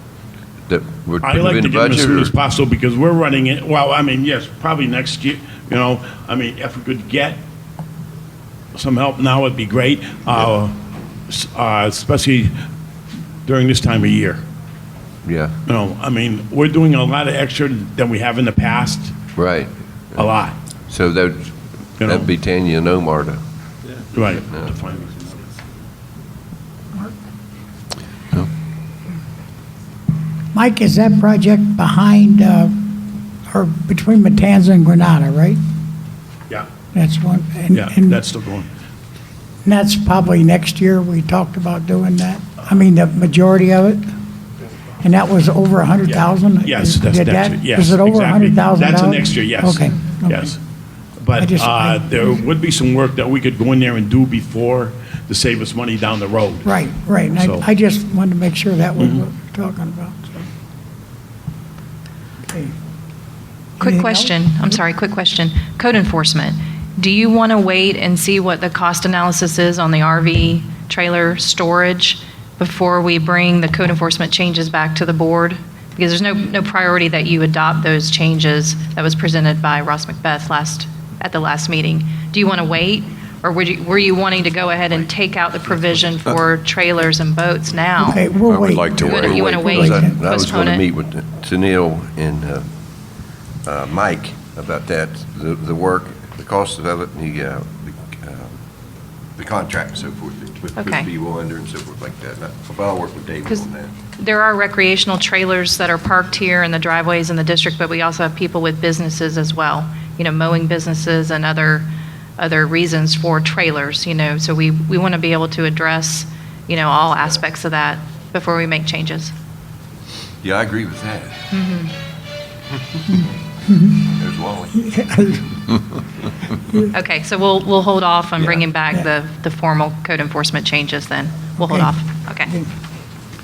that we're I like in the to get them as budget? soon as or- possible because we're running it, well, I mean, yes, probably next year, you know, I mean, if we could get some help now, it'd be great, uh, s- uh, especially during this time of year. Yeah, You know, I mean, we're doing a lot of extra than we have in the past, right. a lot, So that, You know. that'd be Tanya and Omar to, right? Mike, is that project behind, uh, or between Matanza and Granada, right? Yeah, That's one, and, yeah, and that's still going. that's probably next year, we talked about doing that. I mean, the majority of it. And that was over a hundred thousand? Yes, that's Did next that- year, yes. Was it over a exactly. hundred thousand dollars? That's the next year, yes. Okay. okay. Yes. I But just- uh, there would be some work that we could go in there and do before to save us money down the road. Right, right. And So- Mm-hmm. I, I just wanted to make sure that was what we're talking about. Okay. Anything Quick else? question, I'm sorry, quick question. Code enforcement, do you want to wait and see what the cost analysis is on the RV trailer storage before we bring the code enforcement changes back to the board? Because there's no, no priority that you adopt those changes that was presented by Ross Macbeth last, at the last meeting. Do you want to wait? Or were you, were you wanting to go ahead and take out the provision for trailers and boats now? Okay, I we'll wait. would like to You wanna- wait. you wanna because wait and I I was going postpone to it? meet with Tanil and uh, uh, Mike about that, the, the work, the cost of it, and the, uh, the, um, the contract and so forth, that would- Okay. would be under and so forth like that. And I- But I'll work with David 'Cause- on that. There are recreational trailers that are parked here in the driveways in the district, but we also have people with businesses as well, you know, mowing businesses and other, other reasons for trailers, you know, so we, we want to be able to address, you know, all aspects of that before we make changes. Yeah, I agree with that. Mm-hmm. There's Wally. Okay, so we'll, we'll hold off on Yeah. bringing back the, the formal code enforcement changes then. We'll hold Okay. off, okay.